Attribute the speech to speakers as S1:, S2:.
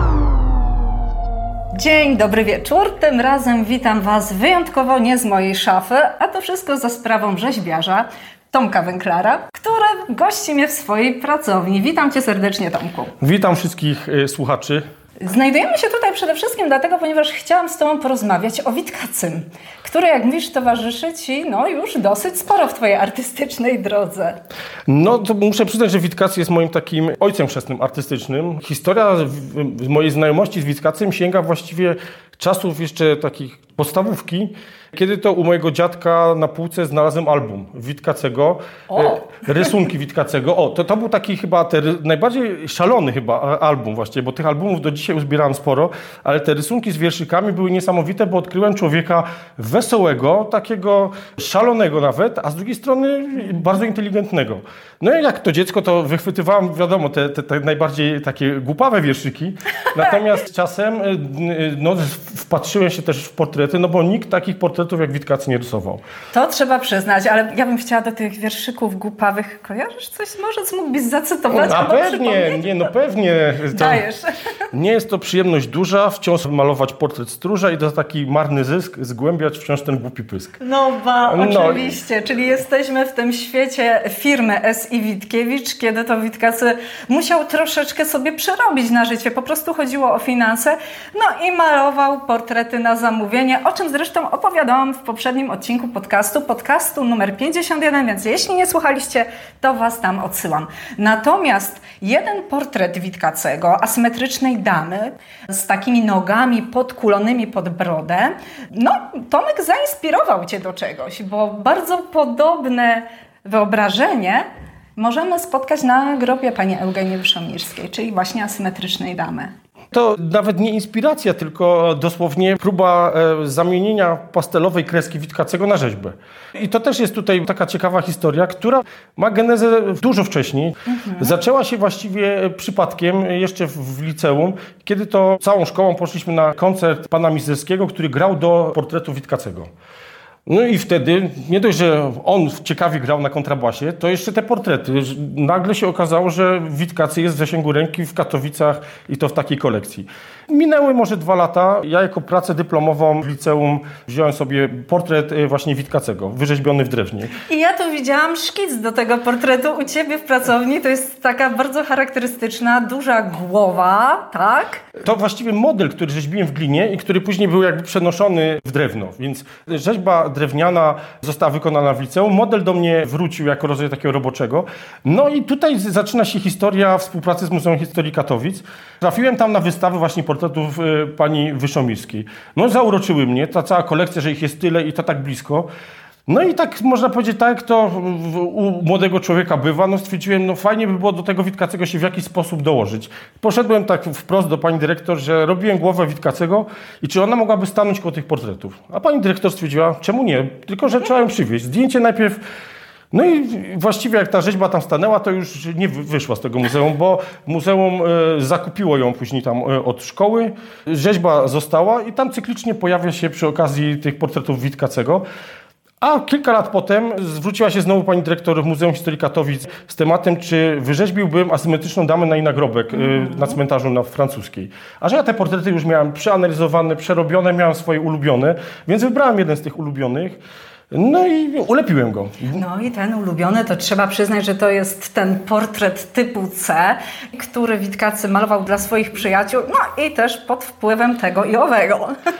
S1: Dzień, dobry wieczór. Tym razem witam Was wyjątkowo nie z mojej szafy, a to wszystko za sprawą rzeźbiarza Tomka Węklara, który gości mnie w swojej pracowni. Witam Cię serdecznie, Tomku.
S2: Witam wszystkich y, słuchaczy.
S1: Znajdujemy się tutaj przede wszystkim dlatego, ponieważ chciałam z Tobą porozmawiać o Witkacym, który, jak mówisz, towarzyszy Ci no, już dosyć sporo w Twojej artystycznej drodze.
S2: No to muszę przyznać, że Witkacy jest moim takim ojcem chrzestnym artystycznym. Historia mojej znajomości z Witkacym sięga właściwie czasów jeszcze takich podstawówki, kiedy to u mojego dziadka na półce znalazłem album Witkacego,
S1: o.
S2: E, rysunki Witkacego. O, to, to był taki chyba te, najbardziej szalony chyba album właśnie, bo tych albumów do dzisiaj uzbierałem sporo, ale te rysunki z wierszykami były niesamowite, bo odkryłem człowieka wesołego, takiego szalonego nawet, a z drugiej strony bardzo inteligentnego. No i jak to dziecko, to wychwytywałem, wiadomo, te, te, te najbardziej takie głupawe wierszyki, natomiast czasem e, no, wpatrzyłem się też w portrety, no bo nikt takich portretów jak Witkacy nie rysował.
S1: To trzeba przyznać, ale ja bym chciała do tych wierszyków głupawych, kojarzysz coś? Może mógłbyś zacytować?
S2: A pewnie, nie, no pewnie.
S1: Dajesz.
S2: Nie jest to przyjemność duża, wciąż malować portret stróża i to taki marny zysk, zgłębiać wciąż ten głupi pysk.
S1: No ba, no. oczywiście, czyli jesteśmy w tym świecie firmy S.I. Witkiewicz, kiedy to Witkacy musiał troszeczkę sobie przerobić na życie, po prostu chodziło o finanse, no i malował portrety na zamówienie, o czym zresztą opowiadałam w poprzednim odcinku podcastu, podcastu numer 51, więc jeśli nie słuchaliście, to Was tam odsyłam. Natomiast jeden portret Witkacego, asymetrycznej damy, z takimi nogami podkulonymi pod brodę, no Tomek zainspirował Cię do czegoś, bo bardzo podobne wyobrażenie możemy spotkać na grobie pani Eugenii Wyszomirskiej, czyli właśnie asymetrycznej damy.
S2: To nawet nie inspiracja, tylko dosłownie próba e, zamienienia pastelowej kreski Witkacego na rzeźbę. I to też jest tutaj taka ciekawa historia, która ma genezę dużo wcześniej. Mhm. Zaczęła się właściwie przypadkiem jeszcze w liceum, kiedy to całą szkołą poszliśmy na koncert pana Mizerskiego, który grał do portretu Witkacego. No i wtedy, nie dość, że on ciekawie grał na kontrabasie, to jeszcze te portrety. Nagle się okazało, że Witkacy jest w zasięgu ręki w Katowicach i to w takiej kolekcji. Minęły może dwa lata. Ja jako pracę dyplomową w liceum wziąłem sobie portret e, właśnie Witkacego, wyrzeźbiony w drewnie.
S1: I ja tu widziałam szkic do tego portretu u Ciebie w pracowni. To jest taka bardzo charakterystyczna, duża głowa, tak?
S2: To właściwie model, który rzeźbiłem w glinie i który później był jakby przenoszony w drewno. Więc rzeźba drewniana została wykonana w liceum. Model do mnie wrócił jako rodzaj takiego roboczego. No i tutaj zaczyna się historia współpracy z Muzeum Historii Katowic. Trafiłem tam na wystawę właśnie portretów y, pani Wyszomirskiej. No zauroczyły mnie, ta cała kolekcja, że ich jest tyle i to tak blisko. No i tak można powiedzieć, tak to u młodego człowieka bywa, no stwierdziłem, no fajnie by było do tego Witkacego się w jakiś sposób dołożyć. Poszedłem tak wprost do pani dyrektor, że robiłem głowę Witkacego i czy ona mogłaby stanąć koło tych portretów. A pani dyrektor stwierdziła, czemu nie, tylko że trzeba ją przywieźć. Zdjęcie najpierw no i właściwie jak ta rzeźba tam stanęła, to już nie wyszła z tego muzeum, bo muzeum e, zakupiło ją później tam e, od szkoły. Rzeźba została i tam cyklicznie pojawia się przy okazji tych portretów Witkacego. A kilka lat potem zwróciła się znowu pani dyrektor Muzeum Historii Katowic z tematem, czy wyrzeźbiłbym asymetryczną damę na jej nagrobek mm. na cmentarzu na francuskiej. A że ja te portrety już miałem przeanalizowane, przerobione, miałem swoje ulubione, więc wybrałem jeden z tych ulubionych. No i ulepiłem go.
S1: No i ten ulubiony, to trzeba przyznać, że to jest ten portret typu C, który Witkacy malował dla swoich przyjaciół, no i też pod wpływem tego i owego.